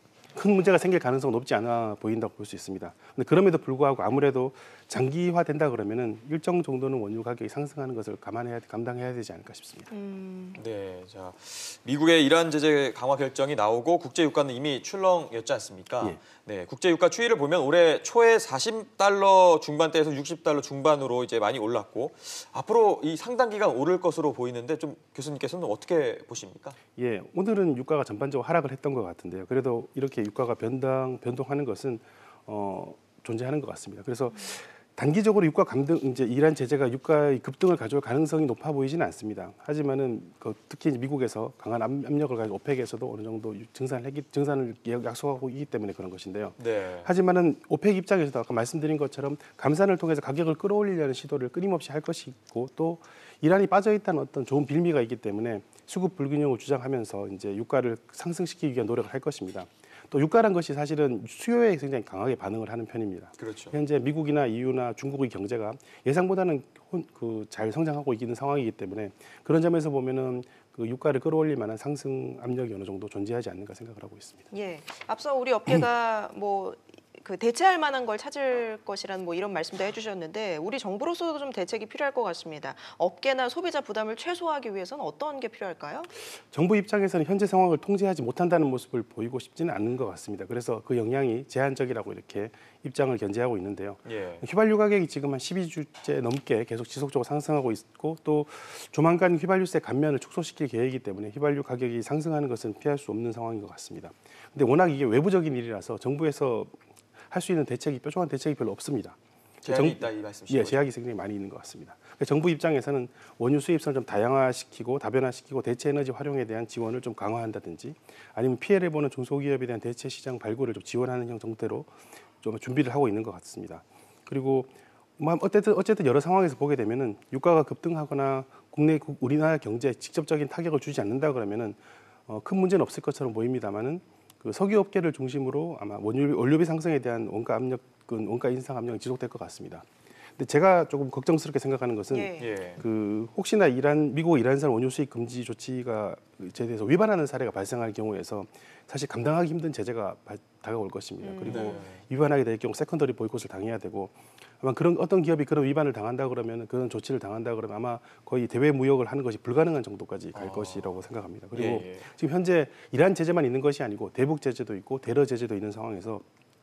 큰 문제가 생길 가능성은 높지 않아 보인다고 볼 수 있습니다. 근데 그럼에도 불구하고 아무래도 장기화된다 그러면은 일정 정도는 원유 가격이 상승하는 것을 감안해야 감당해야 되지 않을까 싶습니다. 음, 네, 자 미국의 이란 제재 강화 결정이 나오고 국제 유가는 이미 출렁였지 않습니까? 예. 네, 국제 유가 추이를 보면 올해 초에 40달러 중반대에서 60달러 중반으로 이제 많이 올랐고 앞으로 이 상당 기간 오를 것으로 보이는데 좀 교수님께서는 어떻게 보십니까? 예, 오늘은 유가가 전반적으로 하락을 했던 것 같은데요. 그래도 이렇게 유가가 변당 변동하는 것은 어, 존재하는 것 같습니다. 그래서 단기적으로 유가 감등 이제 이란 제재가 유가의 급등을 가져올 가능성이 높아 보이지는 않습니다. 하지만은 그 특히 이제 미국에서 강한 압- 압력을 가지고 오펙에서도 어느 정도 유- 증산을 했기, 증산을 약- 약속하고 있기 때문에 그런 것인데요. 네. 하지만은 오펙 입장에서도 아까 말씀드린 것처럼 감산을 통해서 가격을 끌어올리려는 시도를 끊임없이 할 것이고 또 이란이 빠져 있다는 어떤 좋은 빌미가 있기 때문에 수급 불균형을 주장하면서 이제 유가를 상승시키기 위한 노력을 할 것입니다. 또 유가란 것이 사실은 수요에 굉장히 강하게 반응을 하는 편입니다. 그렇죠. 현재 미국이나 EU나 중국의 경제가 예상보다는 그 잘 성장하고 있는 상황이기 때문에 그런 점에서 보면은 그 유가를 끌어올릴 만한 상승 압력이 어느 정도 존재하지 않는가 생각을 하고 있습니다. 예. 앞서 우리 업계가 뭐 그 대체할 만한 걸 찾을 것이라는 뭐 이런 말씀도 해주셨는데 우리 정부로서도 좀 대책이 필요할 것 같습니다. 업계나 소비자 부담을 최소화하기 위해서는 어떤 게 필요할까요? 정부 입장에서는 현재 상황을 통제하지 못한다는 모습을 보이고 싶지는 않은 것 같습니다. 그래서 그 영향이 제한적이라고 이렇게 입장을 견제하고 있는데요. 예. 휘발유 가격이 지금 한 12주째 넘게 계속 지속적으로 상승하고 있고 또 조만간 휘발유세 감면을 축소시킬 계획이기 때문에 휘발유 가격이 상승하는 것은 피할 수 없는 상황인 것 같습니다. 근데 워낙 이게 외부적인 일이라서 정부에서 할 수 있는 대책이 뾰족한 대책이 별로 없습니다. 제한이 정- 있다 이 말씀이시죠? 예, 제약이 굉장히 많이 있는 것 같습니다. 그러니까 정부 입장에서는 원유 수입선을 좀 다양화시키고 다변화시키고 대체 에너지 활용에 대한 지원을 좀 강화한다든지 아니면 피해를 보는 중소기업에 대한 대체 시장 발굴을 좀 지원하는 형 정도로 좀 준비를 하고 있는 것 같습니다. 그리고 뭐 어쨌든 어쨌든 여러 상황에서 보게 되면은 유가가 급등하거나 국내 국- 우리나라 경제에 직접적인 타격을 주지 않는다 그러면은 어, 큰 문제는 없을 것처럼 보입니다만은 그 석유 업계를 중심으로 아마 원유 원료비 상승에 대한 원가 압력은 원가 인상 압력이 지속될 것 같습니다. 근데 제가 조금 걱정스럽게 생각하는 것은 예. 예. 그 혹시나 이란 미국 이란산 원유 수입 금지 조치가 제대해서 위반하는 사례가 발생할 경우에서 사실 감당하기 힘든 제재가 발- 다가올 것입니다. 그리고 네. 위반하게 될 경우 세컨더리 보이콧을 당해야 되고 아마 그런 어떤 기업이 그런 위반을 당한다 그러면 그런 조치를 당한다 그러면 아마 거의 대외 무역을 하는 것이 불가능한 정도까지 갈 아. 것이라고 생각합니다. 그리고 예, 예. 지금 현재 이란 제재만 있는 것이 아니고 대북 제재도 있고 대러 제재도 있는 상황에서